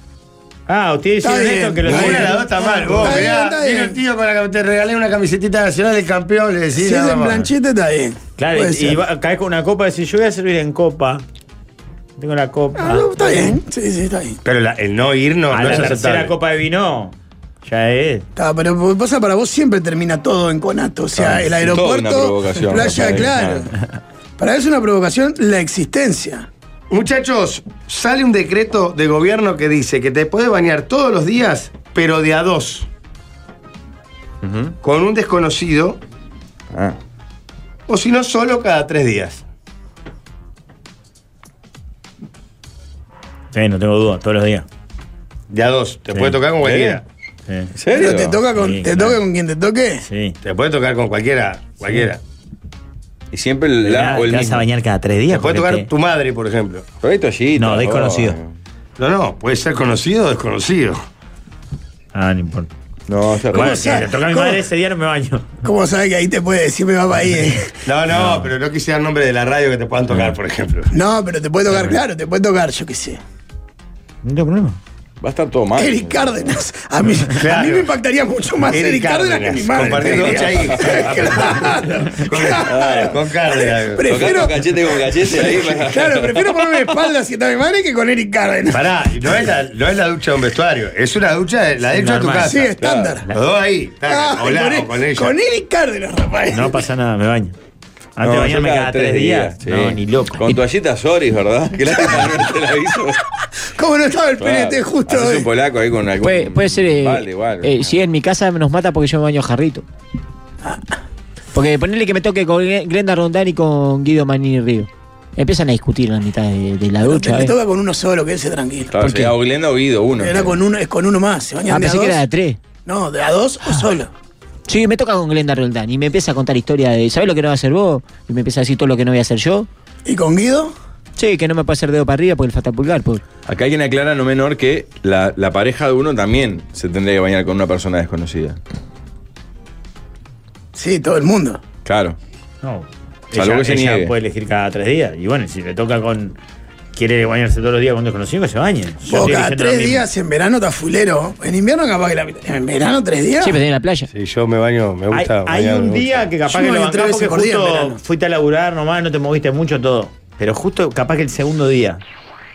Ah, usted dice Está bien, esto que lo ninguna tiene. de las dos está mal. Vos, Está bien, mirá, está viene un tío con la que te regalé una camisetita nacional del campeón, le decís. Si es nada en más. planchete, está bien. Claro, Puede y, ser. y va- caes con una copa y decís, yo voy a servir en copa. Tengo la copa. Ah, Está bien, sí, sí, está bien. Pero la- el no ir no, a no la es tercera aceptable. copa de vino, ya es. Está, pero lo que pasa para vos siempre termina todo en conato. O Claro, sea, todo el una aeropuerto, provocación, playa, Rafael, claro. Ah. Para eso es una provocación la existencia. Muchachos, sale un decreto de gobierno que dice que te puedes bañar todos los días, pero de a dos. Con un desconocido. Ah, O si no, solo cada tres días. Sí, no tengo duda, todos los días. De a dos, te puede tocar con cualquiera. ¿En Pero te toca con, te toca con quien te toque. Sí. Te puede tocar con cualquiera, cualquiera. Y siempre el la o el te vas mismo. a bañar cada tres días. Te puede porque tocar tu madre, por ejemplo. Pero esto allí. No, desconocido. No, no, puede ser conocido o desconocido. Ah, no importa. No, se Bueno, si le toca a mi madre ese día no me baño. ¿Cómo sabes que ahí te puede decir mi papá ahí? eh? No, no, pero no quisiera el nombre de la radio que te puedan tocar, por ejemplo. No, pero te puede tocar, claro, te puede tocar, yo qué sé. No tengo problema. Va a estar todo mal. Eric Cárdenas. A mí, a mí me impactaría mucho más Eric Eric, Cárdenas, que mi madre. Compartiendo Te diría. claro. Claro, con Cárdenas. Prefiero- Prefiero. cachete con cachete ahí. para- Claro, prefiero ponerme de espalda si está mi madre que con Eric Cárdenas. Pará, y no es, la, no es la ducha de un vestuario, es una ducha, de- la ducha de tu Normal. casa. Sí, estándar. Los dos ahí, taca, Ah, o la- con, o con ella. Eric Cárdenas, Rafael. No pasa nada, me baño. Antes No, de yo bañarme cada, tres días. sí. No, ni loco. Con toallitas Soris, ¿verdad? Que lástima que no te la aviso. ¿Cómo no estaba el PNT justo Haces hoy? un polaco ahí con algún. Puede, puede ser. eh, Vale, vale. eh, si en mi casa nos mata porque yo me baño jarrito. Porque ponerle que me toque con Gre- Glenda Rondán y con Guido Manini Río. Empiezan a discutir en la mitad de, de la Te ducha. te eh. toca con uno solo, que quédese tranquilo. Claro, ¿Por qué? sea, o Glenda o Guido, uno. Era con uno, es con uno más. Se bañan Ah, de a pensé que dos. era de tres. No, de a dos o solo. Sí, me toca con Glenda Roldán y me empieza a contar historia de, ¿sabes lo que no va a hacer vos? Y me empieza a decir todo lo que no voy a hacer yo. ¿Y con Guido? Sí, que no me puede hacer dedo para arriba porque le falta el pulgar. pobre. Acá alguien aclara no menor que la, la pareja de uno también se tendría que bañar con una persona desconocida. Sí, todo el mundo. Claro. No. Salvo ella, que se ella niegue. puede elegir cada tres días. Y bueno, si le toca con. Quiere bañarse todos los días con desconocidos, que se bañe. Yo Vos estoy cada eligiendo lo tres mismo. días en verano está fulero. En invierno capaz que la... En verano tres días. Sí, pero en la playa. Sí, yo me baño, me gusta. Hay bañarme, un me día gusta. que capaz que lo bancás porque justo fuiste a laburar nomás, no te moviste mucho, todo. Pero justo capaz que el segundo día.